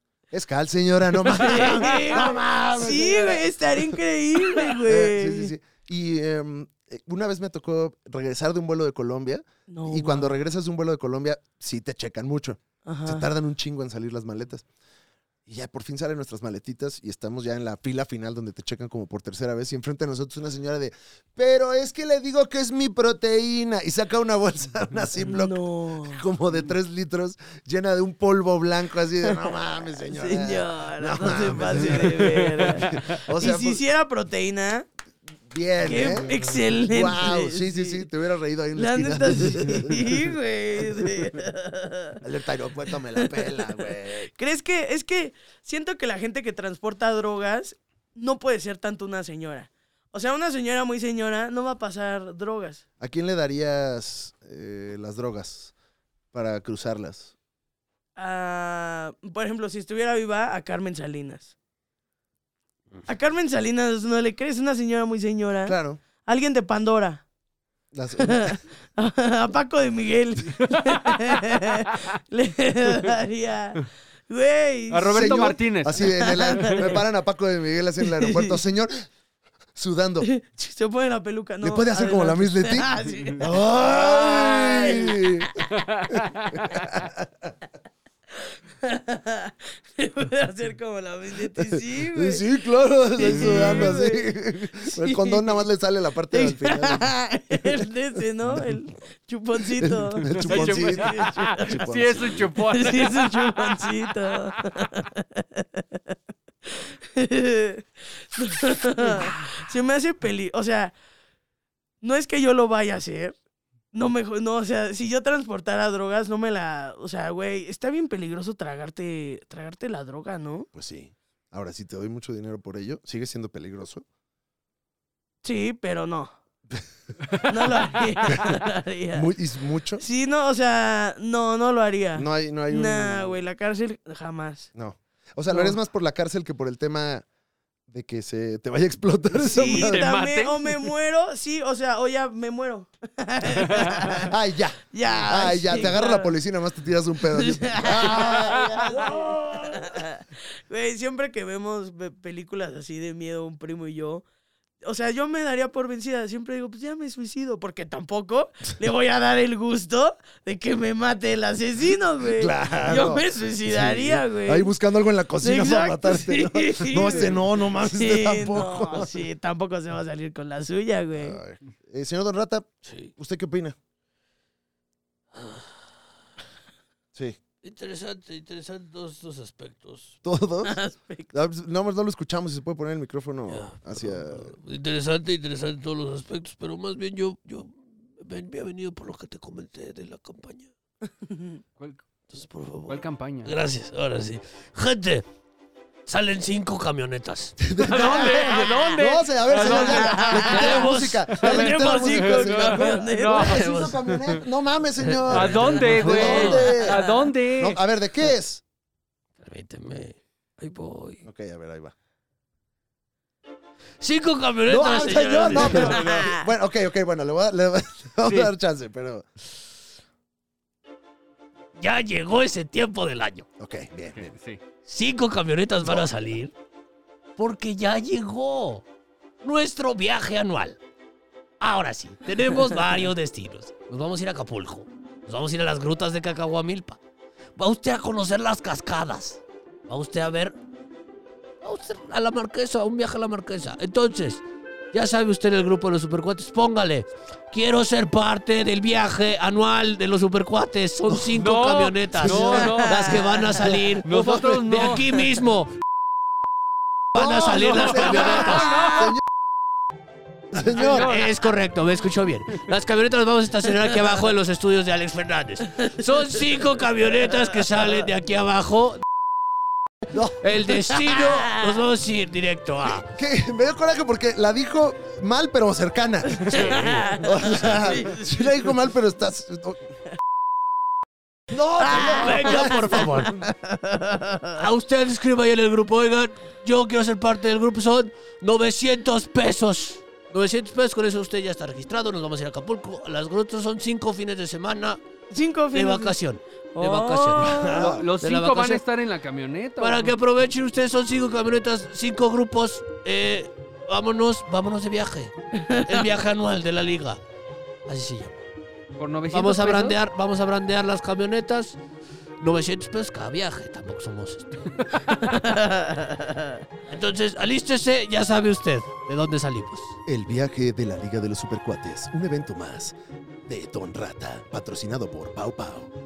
es cal, señora, no mames. Ah, No mames, Sí, señora. güey, estaría increíble, Eh, sí, güey. sí, sí. Y em, eh, una vez me tocó regresar de un vuelo de Colombia No, y cuando regresas de un vuelo de Colombia sí te checan mucho. ajá. Se tardan un chingo en salir las maletas. Y ya por fin salen nuestras maletitas y estamos ya en la fila final donde te checan como por tercera vez. Y enfrente de nosotros una señora de, pero es que le digo que es mi proteína. Y saca una bolsa, una Ziploc No. como de tres litros, llena de un polvo blanco así de, no mames, señora. Señora, No no, se mames. pase de verga. O sea, y si pues, hiciera proteína, bien, qué ¿eh? excelente. Wow, sí, sí, sí, te hubiera reído ahí en la, La esquina. neta sí, güey. sí. Alerta aeropuerto me la pela, güey. ¿Crees que es que siento que la gente que transporta drogas no puede ser tanto una señora? O sea, una señora muy señora no va a pasar drogas. ¿A quién le darías eh, las drogas para cruzarlas? Ah, por ejemplo, si estuviera viva, a Carmen Salinas. A Carmen Salinas no le crees una señora muy señora. Claro. Alguien de Pandora. Las, a Paco de Miguel. le daría. Güey. A Roberto Señor, Martínez. Así de, en el aer- me paran a Paco de Miguel así en el aeropuerto, señor, sudando. Se pone la peluca, ¿no? ¿Le puede hacer como la Miss Leti? Ah, sí. ¡Ay! Le puede hacer como la Miss Leti, sí, güey. Sí, claro, estoy Sí, sudando así. güey. El condón nada más le sale la parte del final. El de ese, ¿no? El chuponcito. El chuponcito. Sí, el Chupón. Sí, es un chupón. chup- sí, es un chuponcito. Se me hace peli. O sea, no es que yo lo vaya a hacer. No me, jo- no, o sea, si yo transportara drogas, no me la, o sea, güey, está bien peligroso tragarte, tragarte la droga, ¿no? Pues sí. Ahora, si te doy mucho dinero por ello, sigue siendo peligroso. Sí, pero no. No lo haría. no lo haría. Muy, y mucho. Ah. Sí, no, o sea, no, no lo haría. No hay, no hay un. Nah, güey, la cárcel jamás. No. O sea, lo No. harías más por la cárcel que por el tema de que se te vaya a explotar esa Sí, madre. ¿Te también, maten? o me muero, sí, o sea, o ya me muero. Ay, ya. Ya. Ay, ya. sí, Te agarra claro. la policía y nada más te tiras un pedo. así. Güey, siempre que vemos ve- películas así de miedo, un primo y yo, o sea, yo me daría por vencida. Siempre digo, pues ya me suicido, porque tampoco le voy a dar el gusto de que me mate el asesino, güey. Claro. Yo me suicidaría, Sí. güey. Ahí buscando algo en la cocina para Exacto, matarte. ¿no? sí. No, este no, no mames, Sí, este tampoco. no, sí, tampoco se va a salir con la suya, güey. Ay. Eh, señor Don Rata, Sí. ¿usted qué opina? Sí, Interesante, interesante todos estos aspectos. todo. Aspecto. Ah, pues, No, no lo escuchamos, si se puede poner el micrófono Ya, hacia... pero, pero, Interesante, interesante todos los aspectos, pero más bien yo, yo me me ha venido por lo que te comenté de la campaña. ¿Cuál- Entonces, por favor. ¿Cuál campaña? Gracias, ahora sí. Gente, salen cinco camionetas. ¿A dónde? ¿De dónde? No, se- a ver, ¿A señor, dónde? ya, le quité la Tenemos- música. le quité la tenemos música, cinco señor. camionetas. No, ¿Es una camioneta? No mames, señor. ¿A dónde, ¿De güey? dónde? ¿A dónde? Ah. No, a ver, ¿de qué es? Permíteme. Ahí voy. Ok, a ver, ahí va. Cinco No, camionetas. ah, señor, no, señoras y pero. señores. Ah. Bueno, ok, ok, bueno, le voy a, le voy a- vamos a Sí. dar chance, pero. Ya llegó ese tiempo del año. Ok, bien, bien. Sí. Cinco camionetas van a salir porque ya llegó nuestro viaje anual. Ahora sí, tenemos varios destinos. Nos vamos a ir a Acapulco. Nos vamos a ir a las grutas de Cacahuamilpa. Va usted a conocer las cascadas. Va usted a ver. Va usted a la marquesa, a un viaje a la marquesa. Entonces, ya sabe usted el grupo de los supercuates. Póngale. Quiero ser parte del viaje anual de los supercuates. Son cinco No, camionetas. no, no. Las que van a salir. Nosotros De no. aquí mismo. Van a No, salir Oh, no, las señor. camionetas. Señor, Es correcto, me escuchó bien. Las camionetas las vamos a estacionar aquí abajo de los estudios de Alex Fernández. Son cinco camionetas que salen de aquí abajo. no. El destino nos vamos a ir directo a. Que me dio coraje porque la dijo mal, pero cercana. O sea, sí la dijo mal, pero estás. No, Venga, por favor. A usted escriba ahí en el grupo, oigan, yo quiero ser parte del grupo, son 900 pesos. 900 pesos, con eso usted ya está registrado, nos vamos a ir a Acapulco. Las grutas son cinco fines de semana Cinco de fines. vacación. De Oh. vacación. Lo- Los Ah, De la cinco van a vacación. estar en la camioneta. Para ¿o que no? aprovechen ustedes, son cinco camionetas, cinco grupos. eh, vámonos, vámonos de viaje. El viaje anual de la liga. Así se llama. Por 900 Vamos a pesos. brandear, vamos a brandear las camionetas. 900 pesos cada viaje, tampoco somos. este. Entonces, alístese, ya sabe usted de dónde salimos. El viaje de la Liga de los Supercuates, un evento más de Don Rata, patrocinado por Pau Pau.